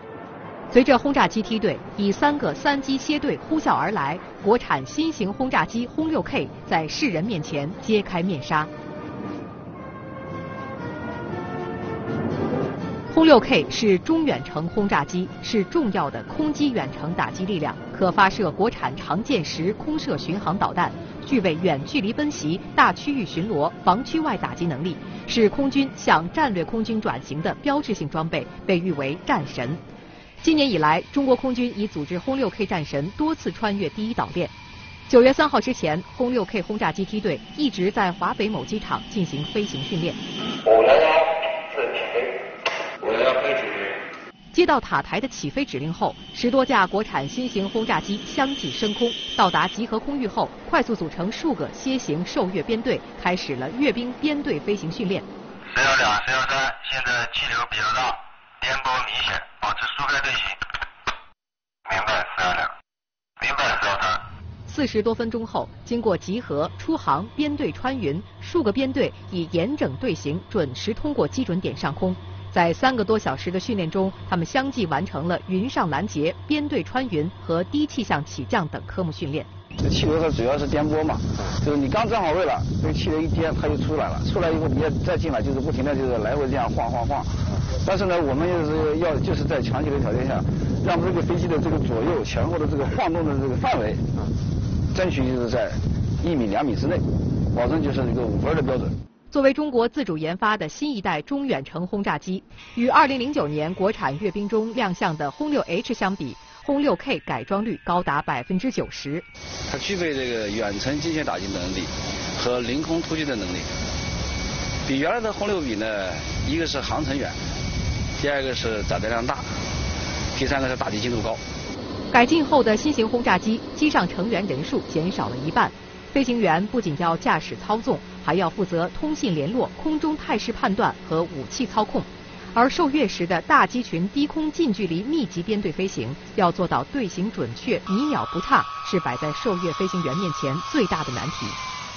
随着轰炸机梯队以三个三机蝎队呼啸而来，国产新型轰炸机轰六 K 在世人面前揭开面纱。轰六 K 是中远程轰炸机，是重要的空基远程打击力量，可发射国产长剑十空射巡航导弹，具备远距离奔袭、大区域巡逻、防区外打击能力，是空军向战略空军转型的标志性装备，被誉为战神。今年以来，中国空军已组织轰六 K 战神多次穿越第一岛链。九月三号之前，轰六 K 轰炸机梯队一直在华北某机场进行飞行训练。接到塔台的起飞指令后，十多架国产新型轰炸机相继升空，到达集合空域后，快速组成数个楔形受阅编队，开始了阅兵编队飞行训练。十幺两、十幺三，现在气流比较大，颠簸明显，保持疏开队形。明白，十幺两。明白，十幺三。四十多分钟后，经过集合、出航、编队穿云，数个编队以严整队形准时通过基准点上空。在三个多小时的训练中，他们相继完成了云上拦截、编队穿云和低气象起降等科目训练。这气流它主要是颠簸嘛，就是你刚站好位了，这个气流一颠，它就出来了。出来以后你要再进来，就是不停的就是来回这样晃晃晃。但是呢，我们就是要就是在强气流条件下，让这个飞机的这个左右前后的这个晃动的这个范围，争取就是在一米两米之内，保证就是一个五分的标准。作为中国自主研发的新一代中远程轰炸机，与2009年国产阅兵中亮相的轰六 H 相比，轰六 K 改装率高达百分之九十。它具备这个远程精确打击能力和凌空突击的能力，比原来的轰六比呢，一个是航程远，第二个是载弹量大，第三个是打击精度高。改进后的新型轰炸机，机上成员人数减少了一半。飞行员不仅要驾驶操纵，还要负责通信联络、空中态势判断和武器操控。而受阅时的大机群低空近距离密集编队飞行，要做到队形准确、米秒不差，是摆在受阅飞行员面前最大的难题。